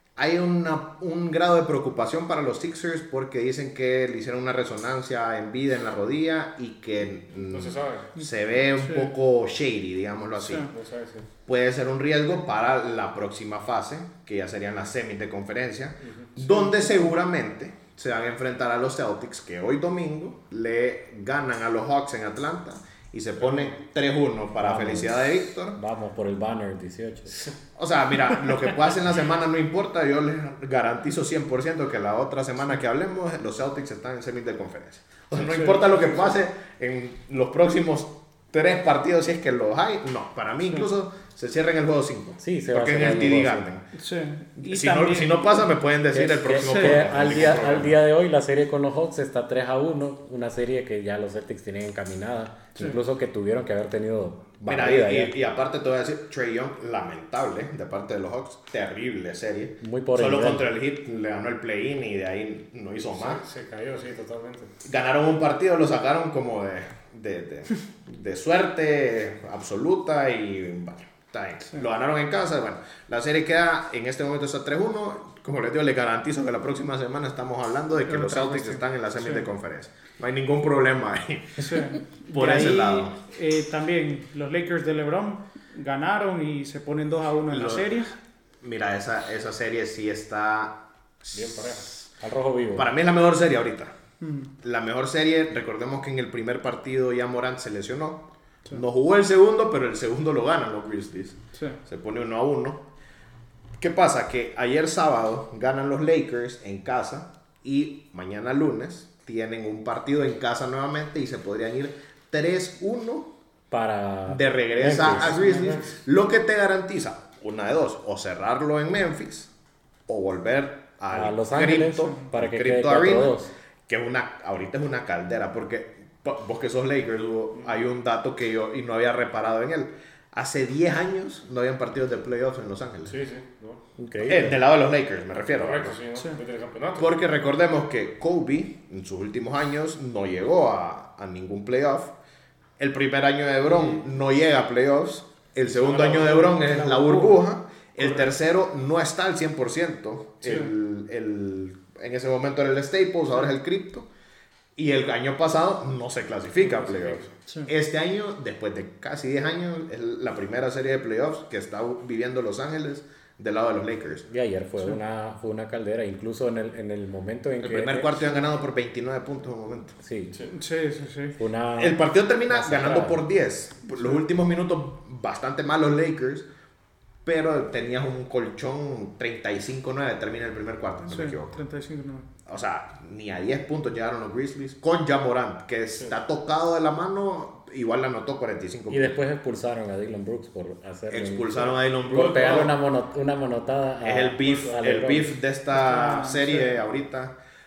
Hay una- un grado de preocupación para los Sixers porque dicen que le hicieron una resonancia a Embiid en la rodilla y que mm, No se sabe. se ve un Sí. poco shady, digámoslo así. Sí. No sabe, sí. puede ser un riesgo para la próxima fase, que ya serían las semis de conferencia, donde seguramente se van a enfrentar a los Celtics, que hoy domingo le ganan a los Hawks en Atlanta y se pone 3-1 para Vamos. felicidad de Víctor. Vamos por el banner 18. O sea, mira, lo que pase en la semana no importa, yo les garantizo 100% que la otra semana que hablemos, los Celtics están en semis de conferencia. O sea, no Sí. importa lo que pase en los próximos tres partidos, si es que los hay, no, para mí incluso se cierra en el juego 5. Sí, se va Porque a en cerrar el el TD juego Garden. Sí. Y Si, no, también- si no pasa, me pueden decir Que- el próximo que- que programa. al, día, al día de hoy la serie con los Hawks está 3 a 1, una serie que ya los Celtics tienen encaminada, incluso que tuvieron que haber tenido Mira, barrida y, ya. y- y aparte te voy a decir, Trey Young, lamentable de parte de los Hawks, terrible serie. Muy pobre Solo nivel. contra el Heat le ganó el play-in y de ahí no hizo más. Se cayó, sí, totalmente. ganaron un partido, lo sacaron como de, de, de- de suerte absoluta y bueno, está bien. Lo ganaron en casa, bueno, la serie queda, en este momento está 3-1, como les digo, les garantizo que la próxima semana estamos hablando de que los Celtics están en la semi de conferencia. No hay ningún problema ahí. Sí. Por De ese ahí, lado. eh, también los Lakers de LeBron ganaron y se ponen 2 a 1 en la Lo- serie. Mira, esa, esa serie sí está... Bien pareja. Al rojo vivo. Para mí es la mejor serie ahorita. La mejor serie, recordemos que en el primer partido ya Morant se lesionó. No jugó el segundo, pero el segundo lo ganan los Grizzlies. Sí. Se pone uno a uno. ¿Qué pasa? Que ayer sábado ganan los Lakers en casa y mañana lunes tienen un partido en casa nuevamente y se podrían ir 3-1 Para de regresa Memphis. a Grizzlies. Lo que te garantiza una de dos, o cerrarlo en Memphis o volver al A Los Ángeles, Crypto- para que Crypto quede Arena, 4-2. que es una, ahorita es una caldera porque po- vos que sos Lakers, Hugo, hay un dato que yo y no había reparado en él. Hace 10 años no habían partidos de playoffs en Los Ángeles. Sí, sí. ¿no? Increíble. Eh, del lado de los Lakers, me refiero. Correcto, sí, ¿no? Desde el campeonato. Porque recordemos que Kobe en sus últimos años no llegó a, a ningún playoff. El primer año de Bron no llega a playoffs. El segundo la año de burbuja, Bron es la burbuja. El tercero no está al 100%. El, el- en ese momento era el Staples, ahora es el Crypto. Y el año pasado no se clasifica a playoffs. Sí. Este año, después de casi 10 años, es la primera serie de playoffs que está viviendo Los Ángeles del lado de los Lakers. Y ayer fue, una, fue una caldera, incluso en el, en el momento en El que... primer eh, cuarto ya han ganado por 29 puntos en un momento. Sí, Sí, sí, sí. fue una... El partido termina Así ganando está. por 10. Por Los últimos minutos bastante malos Lakers, pero tenías un colchón 35-9, termina el primer cuarto, si no Sí, me equivoco. 35 no. O sea, ni a 10 puntos llegaron los Grizzlies con Jamorant, que está tocado de la mano, igual la anotó 45 Y puntos. después expulsaron a Dylan Brooks por hacer... Expulsaron a Dylan Por Brooks. pegarle una, mono- una monotada a- Es el beef, a el LeBron. beef de esta Ah, serie ahorita.